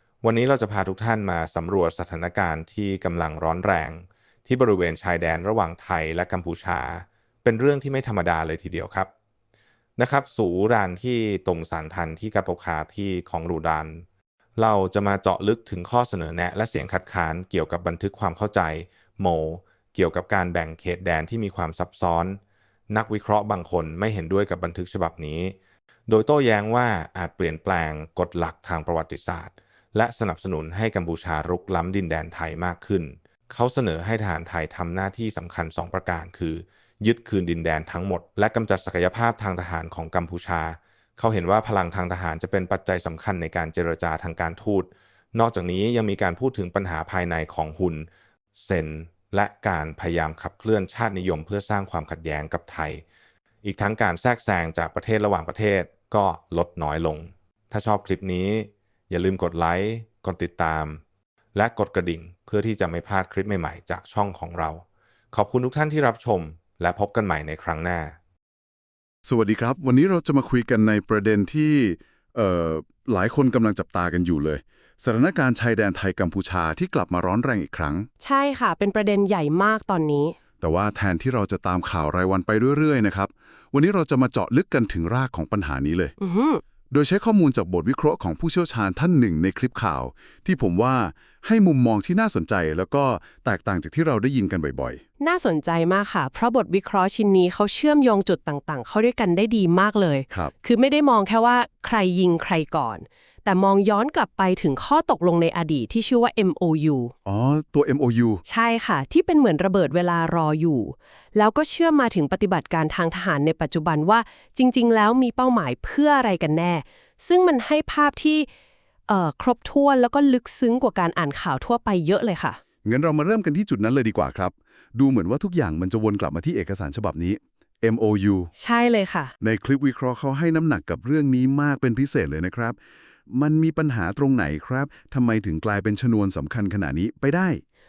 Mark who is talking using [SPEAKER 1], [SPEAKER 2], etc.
[SPEAKER 1] วันนี้เราจะพาทุกท่านมาสำรวจสถานการณ์ที่กำลังร้อนแรง ที่บริเวณชายแดนระหว่างไทยและกัมพูชา เป็นเรื่องที่ไม่ธรรมดาเลยทีเดียวครับนะครับ สู่รานที่ตรงสารทันที่กัปโปคาที่ของรูดานเราจะมาเจาะลึกถึงข้อเสนอแนะ และเสียงคัดค้านเกี่ยวกับบันทึกความเข้าใจโม เกี่ยวกับการแบ่งเขตแดนที่มีความซับซ้อน นักวิเคราะห์บางคนไม่เห็นด้วยกับบันทึกฉบับนี้ โดยโต้แย้งว่าอาจเปลี่ยนแปลงกฎหลักทางประวัติศาสตร์ และสนับสนุนให้กัมพูชารุกล้ำดินแดนไทยมากขึ้น เขาเสนอให้ทหารไทยทำหน้าที่สำคัญ 2 ประการคือ ยึดคืนดินแดนทั้งหมด และกำจัดศักยภาพทางทหารของกัมพูชา เขาเห็นว่าพลังทางทหารจะเป็นปัจจัยสำคัญในการเจรจาทางการทูตนอกจากนี้ยังมีการพูดถึงปัญหาภายในของฮุนเซน และการพยายามขับเคลื่อนชาตินิยม เพื่อสร้างความขัดแย้งกับไทย อีกทั้งการแทรกแซงจากประเทศระหว่างประเทศก็ลดน้อยลง ถ้าชอบคลิปนี้ อย่าลืมกดไลค์ กดติดตาม และกดกระดิ่งเพื่อที่จะไม่พลาดคลิปใหม่ๆ จากช่องของเรา ขอบคุณทุกท่านที่รับชม และพบกันใหม่ในครั้งหน้า
[SPEAKER 2] สวัสดีครับ วันนี้เราจะมาคุยกันในประเด็นที่หลายคนกำลังจับตากันอยู่เลย สถานการณ์ชายแดนไทยกัมพูชาที่กลับมาร้อนแรงอีกครั้ง
[SPEAKER 3] ใช่ค่ะ เป็นประเด็นใหญ่มากตอนนี้
[SPEAKER 2] แต่ว่าแทนที่เราจะตามข่าวรายวันไปเรื่อยๆนะครับ วันนี้เราจะมาเจาะลึกกันถึงรากของปัญหานี้เลย
[SPEAKER 3] อือหือ
[SPEAKER 2] โดยใช้ข้อมูลจากบทวิเคราะห์ของผู้เชี่ยวชาญท่านหนึ่งในคลิปข่าว ที่ผมว่า ให้มุมมองที่น่าสนใจแล้วก็แตกต่างจากที่เราได้ยินกันบ่อย
[SPEAKER 3] น่าสนใจมากค่ะ เพราะบทวิเคราะห์ชิ้นนี้เขาเชื่อมโยงจุดต่างๆ เข้าด้วยกันได้ดีมากเลย
[SPEAKER 2] ๆครับ
[SPEAKER 3] คือไม่ได้มองแค่ว่าใครยิงใครก่อน แต่มองย้อนกลับไปถึงข้อตกลงในอดีตที่ชื่อว่า MOU
[SPEAKER 2] อ๋อ ตัว MOU
[SPEAKER 3] ใช่ค่ะ ที่เป็นเหมือนระเบิดเวลารออยู่ แล้วก็เชื่อมมาถึงปฏิบัติการทางทหารในปัจจุบันว่าจริง ๆ แล้วมีเป้าหมายเพื่ออะไรกันแน่ ซึ่งมันให้ภาพที่เอ่อ ครบถ้วนแล้วก็ลึกซึ้งกว่าการอ่านข่าวทั่วไปเยอะเลยค่ะ
[SPEAKER 2] งั้นเรามาเริ่มกันที่จุดนั้นเลยดีกว่าครับ ดูเหมือนว่าทุกอย่างมันจะวนกลับมาที่เอกสารฉบับนี้ MOU
[SPEAKER 3] ใช่เลยค่ะ
[SPEAKER 2] ในคลิปวิเคราะห์เขาให้น้ำหนักกับเรื่องนี้มากเป็นพิเศษเลยนะครับ มันมีปัญหาตรงไหนครับทำไมถึงกลายเป็นชนวนสำคัญขนาดนี้ไปได้